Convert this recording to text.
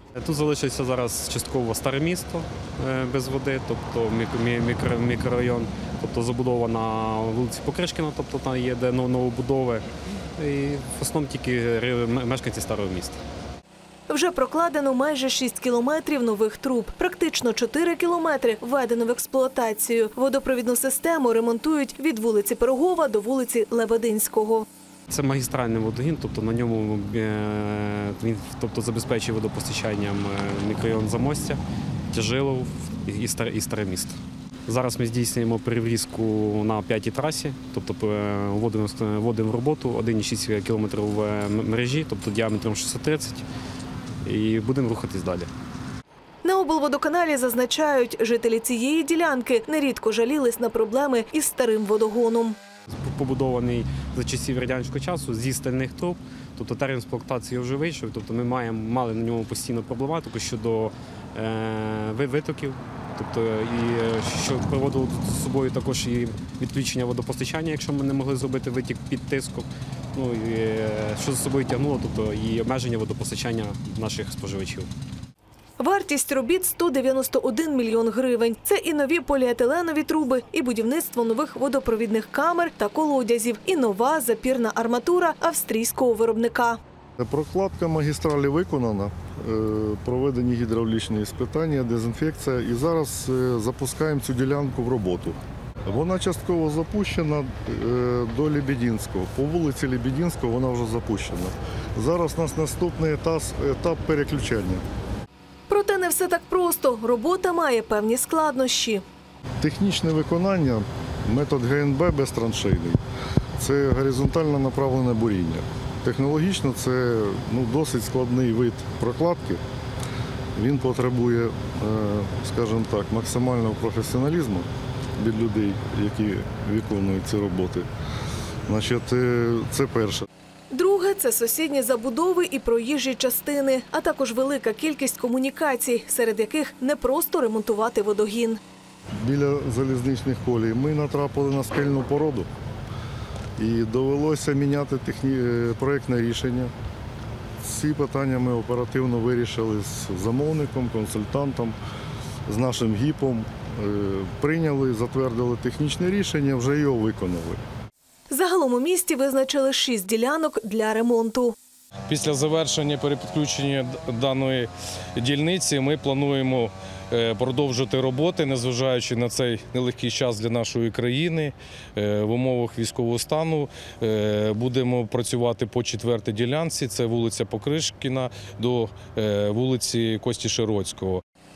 Тут залишився зараз частково старе місто е, без води, тобто мік- мі- мікро- мікрорайон, тобто забудова на вулиці Покришкіна, тобто там є де новобудови. І в основному тільки мешканці старого міста. Вже прокладено майже 6 кілометрів нових труб. Практично 4 кілометри введено в експлуатацію. Водопровідну систему ремонтують від вулиці Пирогова до вулиці Лебединського. Це магістральний водогін, тобто на ньому е, він тобто, забезпечує водопостачанням е, мікрорайон Замостя, Тяжилов і старе, і старе місто. Зараз ми здійснюємо переврізку на п'ятій трасі, тобто е, вводимо, вводимо в роботу 1,6 км в мережі, тобто діаметром 630, і будемо рухатись далі. На облводоканалі зазначають, жителі цієї ділянки нерідко жалілись на проблеми із старим водогоном. Побудований за часів радянського часу зі стальних труб, тобто термін експлуатації вже вийшов. Тобто ми маємо мали на ньому постійну проблематику щодо е, витоків, тобто і е, що приводило з собою також і відключення водопостачання, якщо ми не могли зробити витік під тиском. Ну і е, що за собою тягнуло, тобто і обмеження водопостачання наших споживачів. Вартість робіт 191 мільйон гривень. Це і нові поліетиленові труби, і будівництво нових водопровідних камер та колодязів, і нова запірна арматура австрійського виробника. Прокладка магістралі виконана, е, проведені гідравлічні іспитання, дезінфекція. І зараз е, запускаємо цю ділянку в роботу. Вона частково запущена е, до Лебединського. По вулиці Лебединського вона вже запущена. Зараз у нас наступний етап, етап переключення. Проте не все так просто. Робота має певні складнощі. Технічне виконання, метод ГНБ безтраншейний. Це горизонтально направлене буріння. Технологічно це ну, досить складний вид прокладки. Він потребує, е, скажімо так, максимального професіоналізму від людей, які виконують ці роботи. Значить, е, це перше. Друге це сусідні забудови і проїжджі частини, а також велика кількість комунікацій, серед яких не просто ремонтувати водогін. Біля залізничних колій ми натрапили на скельну породу і довелося міняти техні... е, проєктне рішення. Ці питання ми оперативно вирішили з замовником, консультантом, з нашим гіпом. Е, Прийняли, затвердили технічне рішення, вже його виконали. Загалом у місті визначили шість ділянок для ремонту. Після завершення перепідключення даної дільниці ми плануємо е, продовжити роботи, незважаючи на цей нелегкий час для нашої країни е, в умовах військового стану. Будемо працювати по четвертій ділянці. Це вулиця Покришкіна до вулиці Кості Широцького.